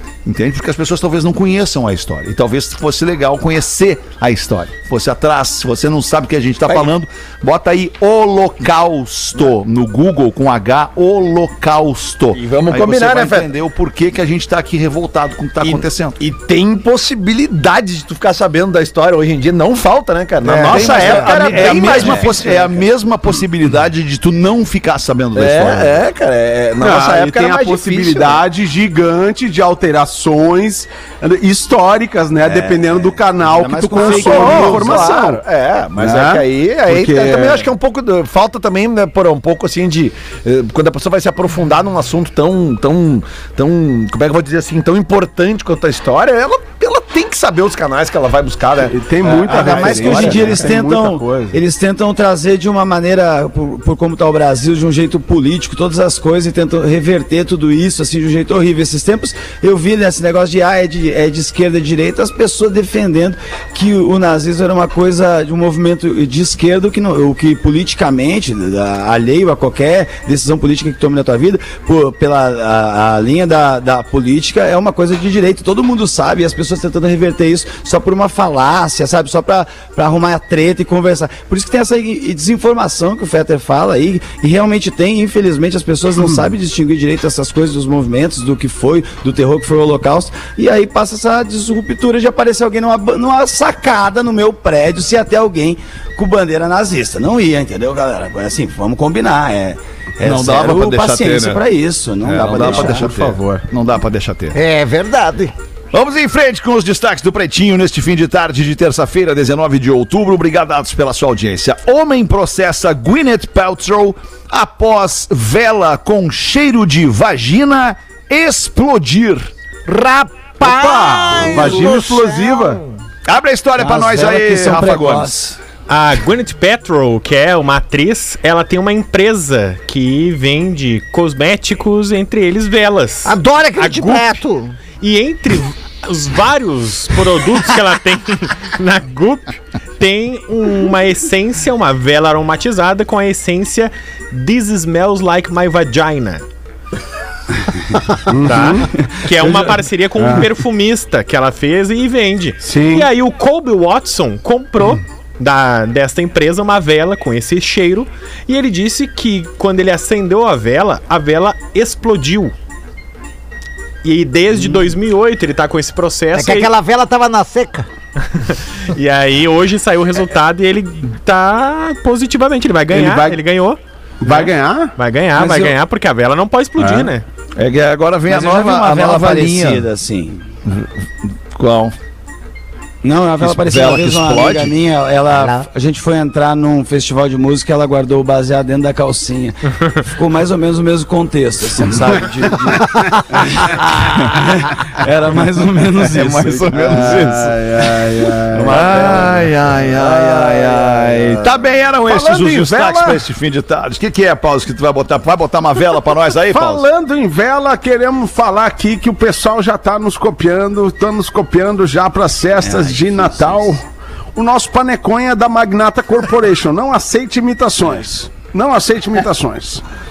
Entende? Porque as pessoas talvez não conheçam a história. E talvez fosse legal conhecer a história. Fosse atrás. Se você não sabe o que a gente está falando, bota aí Holocausto no Google com H, Holocausto. E vamos Aí combinar, você vai né, Feta? entender o porquê que a gente está aqui revoltado com o que está acontecendo. E tem possibilidade de tu ficar sabendo da história. Hoje em dia não falta, né, cara? Na É, nossa tem, mas época é, era a, é a bem mais mesma possi- é a né, mesma possibilidade de tu não ficar sabendo da história. É, é, cara. é- na nossa época tem era a mais difícil. né? possibilidade gigante de alterações históricas, né? Dependendo do canal que tu consome a news, informação. Claro, é, mas Né? é que aí, aí Porque- também acho que é um pouco. falta também, né, por um pouco assim de. eh, Quando a pessoa vai se aprofundar num assunto tão. tão. tão. como é que eu vou dizer assim, tão importante quanto a história, ela tem que saber os canais que ela vai buscar, né? Tem muita Ainda mais que hoje em dia eles muita tentam, eles tentam trazer de uma maneira, por, por como está o Brasil, de um jeito político, todas as coisas e tentam reverter tudo isso assim de um jeito horrível. Esses tempos eu vi nesse negócio de ah, é de, é de esquerda e direita, as pessoas defendendo que o nazismo era uma coisa de um movimento de esquerda, o que, não, o que politicamente, alheio a qualquer decisão política que tome na tua vida, por- pela a, a linha da, da política, é uma coisa de direita. Todo mundo sabe, e as pessoas tentando reverter isso só por uma falácia, sabe? Só pra, pra arrumar a treta e conversar. Por isso que tem essa desinformação que o Fetter fala aí, e realmente tem, infelizmente, as pessoas não sabem distinguir direito essas coisas dos movimentos, do que foi, do terror que foi o Holocausto, e aí passa essa disruptura de aparecer alguém numa, numa sacada no meu prédio, se até alguém com bandeira nazista. Não ia, entendeu, galera? Assim, vamos combinar, é... É Não dava deixar paciência ter, né? pra isso, não É, dá não pra dá deixar. pra deixar por ter. favor. Não dá pra deixar ter. É verdade. Vamos em frente com os destaques do Pretinho neste fim de tarde de terça-feira, 19 de outubro. Obrigados pela sua audiência. Homem processa Gwyneth Paltrow após vela com cheiro de vagina explodir. Rapaz! Vagina do explosiva. Abre a história pra As nós aí, Rafa precoces. Gomes. A Gwyneth Paltrow, que é uma atriz, ela tem uma empresa que vende cosméticos, entre eles velas. Adoro A aquele de preto. E entre os vários produtos que ela tem na Goop, tem uma essência, uma vela aromatizada com a essência This Smells Like My Vagina. tá? Que é uma parceria com um perfumista que ela fez e vende. Sim. E aí o Colby Watson comprou da, desta empresa uma vela com esse cheiro e ele disse que quando ele acendeu a vela, a vela explodiu. E desde 2008 ele tá com esse É processo. que e aí- aquela vela tava na seca. E aí hoje saiu o resultado e ele tá positivamente. Ele vai ganhar, ele, vai- ganhou. Vai ganhar? Vai ganhar, Mas vai eu- ganhar, porque a vela não pode explodir, É. né? É que agora vem Mas a eu já vi nova, uma a vela nova parecida, linha. assim. Qual? Não, é uma vela vela Uma vez que uma explode? amiga minha, ela, a gente foi entrar num festival de música e ela guardou o baseado dentro da calcinha. Ficou mais ou menos o mesmo contexto, assim, sabe? De- de- Era mais ou menos isso. É mais ou menos isso. Ai, ai, ai. Ai, ai, ai, ai, ai. Tá bem, eram Falando os em destaques vela- pra este fim de tarde. O que, que é, Paulo, que tu vai botar? Vai botar uma vela pra nós aí, Paulo? Falando em vela, queremos falar aqui que o pessoal já tá nos copiando, tá nos copiando já para as festas de Natal. O nosso paneconha da Magnata Corporation. Não aceite imitações. Não aceite imitações.